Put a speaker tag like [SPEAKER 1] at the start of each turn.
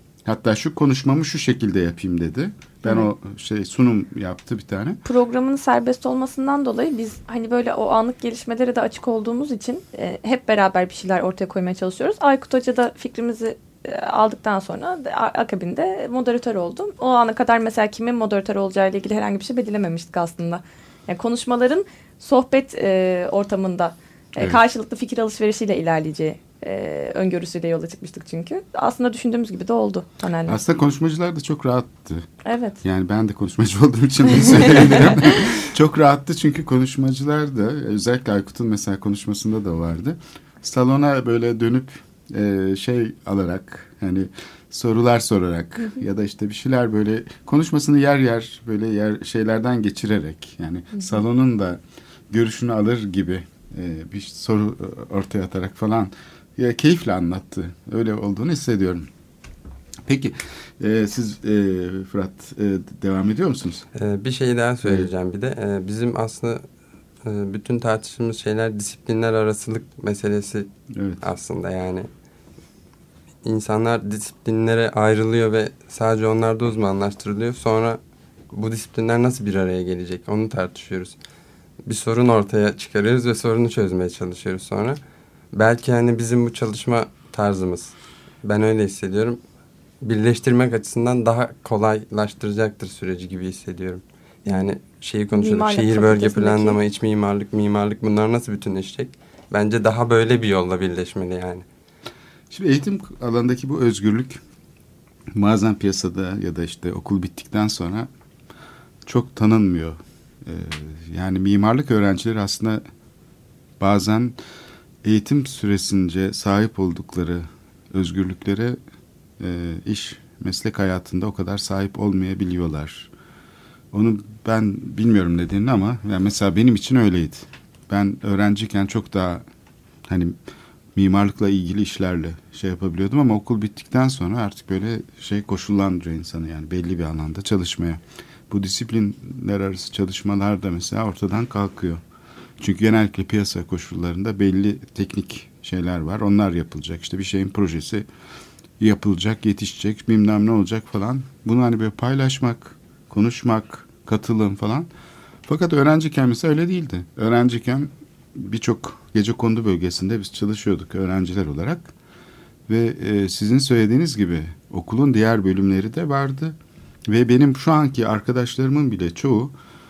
[SPEAKER 1] hatta şu konuşmamı şu şekilde yapayım dedi. Ben evet. o şey sunum yaptı bir tane.
[SPEAKER 2] Programın serbest olmasından dolayı biz hani böyle o anlık gelişmelere de açık olduğumuz için e, hep beraber bir şeyler ortaya koymaya çalışıyoruz. Aykut Hoca da fikrimizi aldıktan sonra akabinde moderatör oldum. O ana kadar mesela kimin moderatör olacağı ile ilgili herhangi bir şey belirlememiştik aslında. Yani konuşmaların sohbet e, ortamında e, evet. karşılıklı fikir alışverişiyle ilerleyeceği e, öngörüsüyle yola çıkmıştık çünkü. Aslında düşündüğümüz gibi de oldu paneller.
[SPEAKER 1] Aslında konuşmacılar da çok rahattı.
[SPEAKER 2] Evet.
[SPEAKER 1] Yani ben de konuşmacı olduğum için bunu söyleyebilirim. çok rahattı çünkü konuşmacılar da özellikle Aykut'un mesela konuşmasında da vardı. Salona böyle dönüp e, şey alarak hani sorular sorarak ya da işte bir şeyler böyle konuşmasını yer yer böyle yer şeylerden geçirerek yani salonun da görüşünü alır gibi e, bir soru ortaya atarak falan ya keyifle anlattı. Öyle olduğunu hissediyorum. Peki e, siz e, Fırat e, devam ediyor musunuz?
[SPEAKER 3] Ee, bir şey daha söyleyeceğim bir de. Ee, bizim aslında e, bütün tartıştığımız şeyler disiplinler arasılık meselesi
[SPEAKER 1] Evet.
[SPEAKER 3] aslında yani. İnsanlar disiplinlere ayrılıyor ve sadece onlarda uzmanlaştırılıyor. Sonra bu disiplinler nasıl bir araya gelecek onu tartışıyoruz. Bir sorun ortaya çıkarıyoruz ve sorunu çözmeye çalışıyoruz sonra. Belki hani bizim bu çalışma tarzımız ben öyle hissediyorum. Birleştirmek açısından daha kolaylaştıracaktır süreci gibi hissediyorum. Yani şeyi konuşuyorduk.
[SPEAKER 2] Mimarlık
[SPEAKER 3] Şehir bölge planlama, iç mimarlık, mimarlık bunlar nasıl bütünleşecek? Bence daha böyle bir yolla birleşmeli yani.
[SPEAKER 1] Şimdi eğitim alanındaki bu özgürlük bazen piyasada ya da işte okul bittikten sonra çok tanınmıyor. Ee, yani mimarlık öğrencileri aslında bazen eğitim süresince sahip oldukları özgürlüklere e, iş, meslek hayatında o kadar sahip olmayabiliyorlar. Onu ben bilmiyorum nedenini ama yani mesela benim için öyleydi. Ben öğrenciyken çok daha hani mimarlıkla ilgili işlerle şey yapabiliyordum ama okul bittikten sonra artık böyle şey koşullandırıyor insanı yani belli bir alanda çalışmaya. Bu disiplinler arası çalışmalar da mesela ortadan kalkıyor. Çünkü genellikle piyasa koşullarında belli teknik şeyler var. Onlar yapılacak. İşte bir şeyin projesi yapılacak, yetişecek, bilmem ne olacak falan. Bunu hani böyle paylaşmak, konuşmak, katılım falan. Fakat öğrenciyken mesela öyle değildi. Öğrenciyken birçok gece kondu bölgesinde biz çalışıyorduk öğrenciler olarak. Ve e, sizin söylediğiniz gibi okulun diğer bölümleri de vardı. Ve benim şu anki arkadaşlarımın bile çoğu